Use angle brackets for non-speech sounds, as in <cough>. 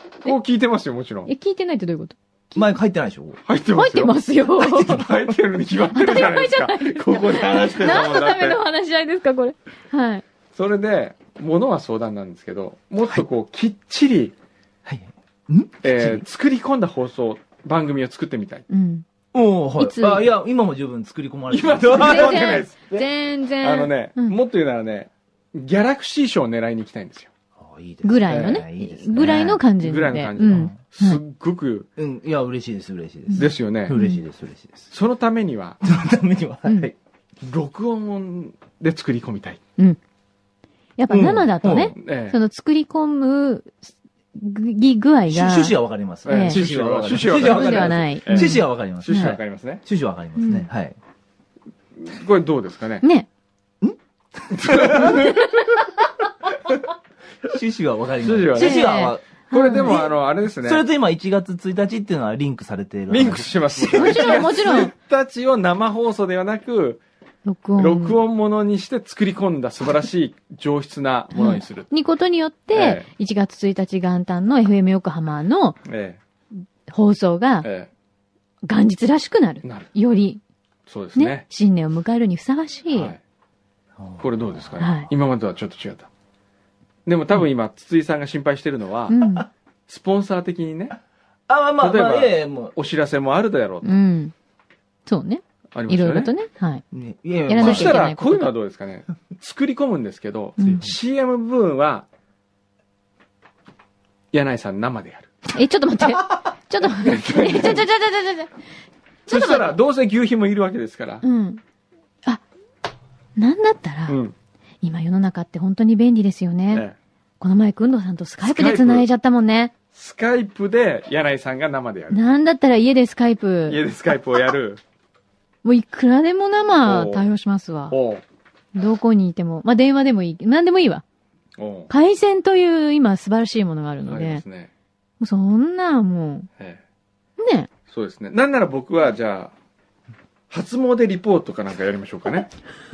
こう聞いてますよ、もちろんえ、。聞いてないってどういうことマイク入ってないでしょ入ってま入っすてよ。ますよ。入ってるに決まってるじゃないですか。ここで話してるんだ何ものんただっめての。話し合いですか、これ。はい。それで、ものは相談なんですけど、もっとこう、きっちり、はい。んえー作り込んだ放送、番組を作ってみたい。うん。おおはいつあ、いや、今も十分作り込まれて今どうな全ってわけない然です。、全然。あのね、うんもっと言うならね、ギャラクシー賞を狙いに行きたいんですよ。あいいですねぐらいのいいねで。すねぐらいの感じで。ぐらいの感じうのん。すっごく、うん、いや、嬉しいです、嬉しいです。ですよね。嬉しいです、嬉しいです。そのためには、そ <laughs> のためには、うんはい。録音で作り込みたい。やっぱ生だとね、ええその作り込むぎ具合しが。趣旨はわかります。ええはい趣旨は趣旨は趣旨わはかでりはます。ない。ええ趣旨はわかります。趣旨はわいかりますね。趣旨はわかりますうんね。はい。これどうですかね。ね。趣旨はわかります。趣旨はね趣旨はわ、これではいも、あの、あれですそね。れと今1月1日っていうのはリンクされている。リンクします。 <laughs> もちろん、もちろん。たちを生放送ではなく、録音。録音ものにして作り込んだ素晴らしい上質なものにする。にことによってえ、 1月1日元旦の FM 横浜のえ放送がえ、え元日らしくなるえ、。なる。より、そうですねね、。新年を迎えるにふさわしい。はい。これどうですかはいね。今までとはちょっと違った。でも多分今、筒井さんが心配してるのはう、ん。スポンサー的にね、あ、まあまあ、例えばまあ、いやいや、もお知らせもあるだろうと。うん。そうね。ありまいすろいろよねと。ね。はい。う、ねいやいやや、らまなそあきしゃいたけないら、ことこういうのはどうですかね。作り込むんですけどう、ん CM 部分は、柳井さん生でやる。え、ちょっと待 <laughs> って。ちょっと待って。えちょちょちょちょちょちょそちょっと待って。したら、どうせ牛皮もいるわけですから。うん。あ、なんだったら、うん。今世の中って本当に便利ですよね。ねこの前、くんどうさんとスカイプでスカイプ繋いじゃったもんね。スカイプで柳井さんが生でやる。なんだったら家でスカイ家プ。でスカイプをや <laughs> る。もういくらでも生おう対応しますわ。おうどこにいても。まあ、電話でもいい。なんでもいいわ。おう回線という今素晴らしいものがあるのあで。りまもすね。うそんなもええう、ね。そうですね。なんなら僕は、じゃあ、初詣リポートかなんかやりましょう <laughs> かね。